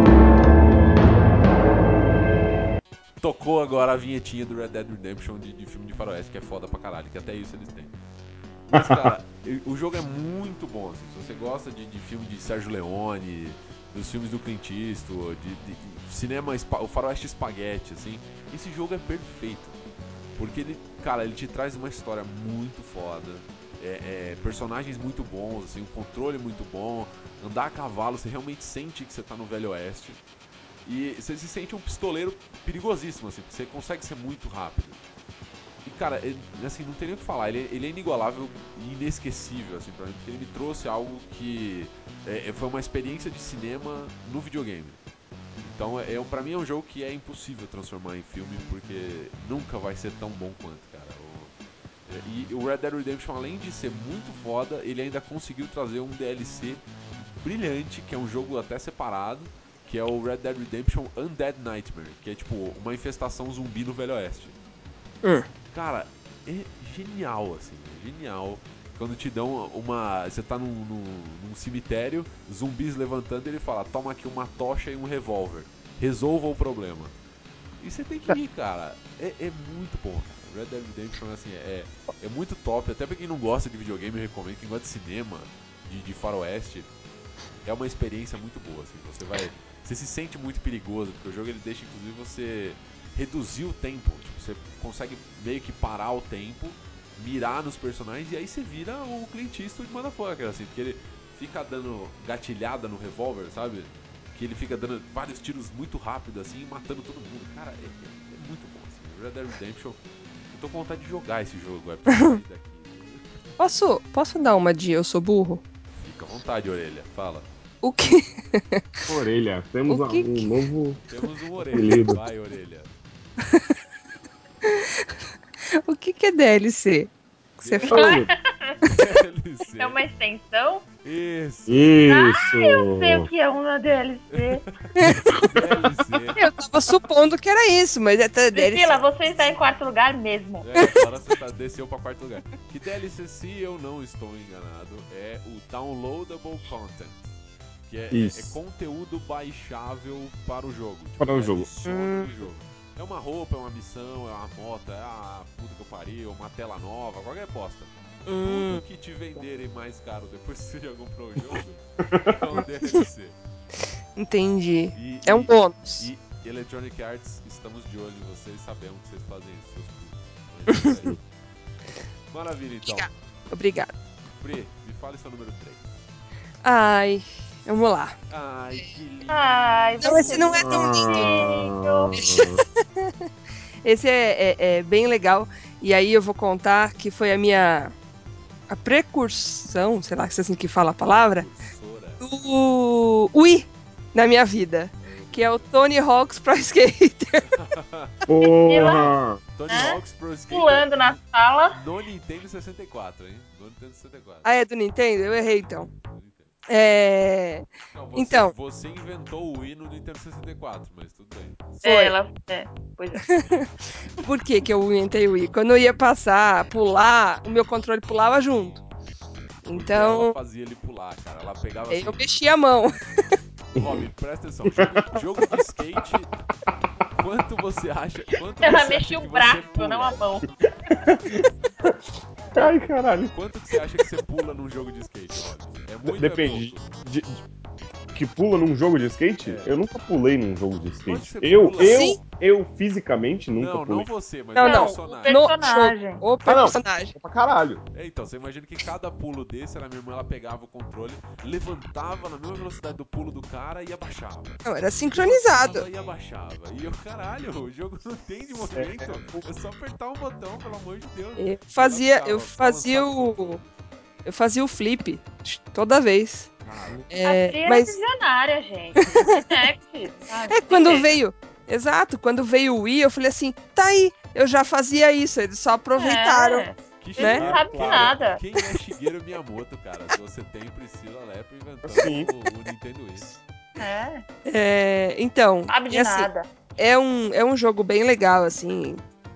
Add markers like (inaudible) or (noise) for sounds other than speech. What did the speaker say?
Tocou agora a vinhetinha do Red Dead Redemption de, de filme de faroeste, que é foda pra caralho, que até isso eles têm. Mas, cara, o jogo é muito bom, assim, se você gosta de, de filme de Sérgio Leone, dos filmes do Clint Eastwood, de, de- cinema, o faroeste espaguete, assim, esse jogo é perfeito. Porque ele, cara, ele te traz uma história muito foda, é, é, personagens muito bons, assim, um controle muito bom, andar a cavalo, você realmente sente que você tá no Velho Oeste. E você se sente um pistoleiro perigosíssimo, assim, você consegue ser muito rápido. E, cara, ele- assim, não tem nem o que falar, ele, ele é inigualável e inesquecível, assim, pra mim, porque ele me trouxe algo que é, é, foi uma experiência de cinema no videogame. Então, é, é, pra mim é um jogo que é impossível transformar em filme, porque nunca vai ser tão bom quanto, cara. O- e o Red Dead Redemption, além de ser muito foda, ele ainda conseguiu trazer um DLC brilhante, que é um jogo até separado, que é o Red Dead Redemption Undead Nightmare, que é tipo uma infestação zumbi no Velho Oeste. Hum. Cara, é genial, assim, é genial. Quando te dão uma. Você tá num, num- num cemitério, zumbis levantando ele fala: toma aqui uma tocha e um revólver. Resolva o problema. E você tem que ir, cara. É, é muito bom, cara. Red Dead Redemption, assim, é, é muito top. Até pra quem não gosta de videogame, eu recomendo. Quem gosta de cinema, de, de faroeste, é uma experiência muito boa, assim. Você vai... Você se sente muito perigoso, porque o jogo ele deixa, inclusive, você reduzir o tempo. Tipo, você consegue meio que parar o tempo, mirar nos personagens, e aí você vira o Clint Eastwood motherfucker, assim. Porque ele fica dando gatilhada no revólver, sabe? Que ele fica dando vários tiros muito rápido, assim, matando todo mundo. Cara, é, é- é muito bom, assim. Red Dead Redemption... Eu tô com vontade de jogar esse jogo, é daqui. (laughs) Posso, posso dar uma de eu sou burro? Fica à vontade, orelha. Fala. O que? Orelha, temos que um novo. Temos um orelha. Vai, orelha. (laughs) O que, que é DLC? Que Você fala? DLC. (laughs) É uma extensão? Isso. Isso! Sei o que é uma DLC. DLC. (laughs) Eu tava supondo que era isso, mas é até DLC. Priscila, você está em quarto lugar mesmo. É, agora você tá, desceu pra quarto lugar. Que DLC, se eu não estou enganado, é o Downloadable Content. Que é, é- é conteúdo baixável para o jogo. Tipo, Para o é jogo. no jogo. É uma roupa, é uma missão, é uma moto, é a puta que eu pariu, uma tela nova, qualquer bosta. Hum, Tudo que te venderem mais caro depois que você já comprou o jogo é um DLC. entendi. E, É um e- bônus. E Electronic Arts, estamos de olho em vocês, sabemos que vocês fazem isso, seus putos. (laughs) Maravilha, então. Obrigada. Pri, me fale seu número 3. Ai, vamos lá. Ai, que lindo. Ai, Não, esse não é tão lindo. Ah, Esse é, é- é bem legal. E aí eu vou contar que foi a minha. A precursão, sei lá se é assim que fala a palavra, do Wii na minha vida. Que é o Tony Hawk's Pro Skater. (laughs) porra! Tony? Hawk's Pro Skater pulando na sala. no Nintendo 64, hein? No Nintendo 64. Ah, é do Nintendo? Eu errei então. É. Não, você, Então. Você inventou o Wii no Nintendo 64, mas tudo bem. Foi. É, ela, é, pois é. (laughs) Por que, que eu inventei o Wii? Quando eu ia passar, pular, o meu controle pulava junto. Ela Então, fazia ele pular, cara. Ela pegava assim. eu mexia a mão. (laughs) Robin, presta atenção. Jogo, jogo de skate. (laughs) Quanto você acha? Quanto Ela acha o que braço, você pula? não a mão. Ai, caralho. Quanto que você acha que você pula num jogo de skate, Robin? É muito Depende. É pouco? De- de- que pula num jogo de skate? É. Eu nunca pulei num jogo de skate. Eu, pula? eu, Sim. eu fisicamente nunca Não, pulei. não você, mas Não, o não. personagem. No- No Personagem. o Ah, não. personagem. Pra caralho. É, então, você imagina que cada pulo desse, era minha irmã, ela pegava o controle, levantava na mesma velocidade do pulo do cara e abaixava. Não, era sincronizado. Levantava E abaixava. E eu, caralho, o jogo não tem de movimento. É só apertar um botão, pelo amor de Deus. Eu fazia, eu fazia o. Eu fazia o flip toda vez. É, a era mas visionária, gente. Connect, (laughs) sabe? é quando veio. Exato, quando veio o Wii, eu falei assim, tá aí, eu já fazia isso, eles só aproveitaram. É, que ele Né? não Shigeru, sabe cara, nada. Quem é Shigeru Miyamoto, cara? Se você tem Priscila Lepo inventando o, o Nintendo Wii. É, É, então, sabe de assim, nada. é um, é um jogo bem legal, assim.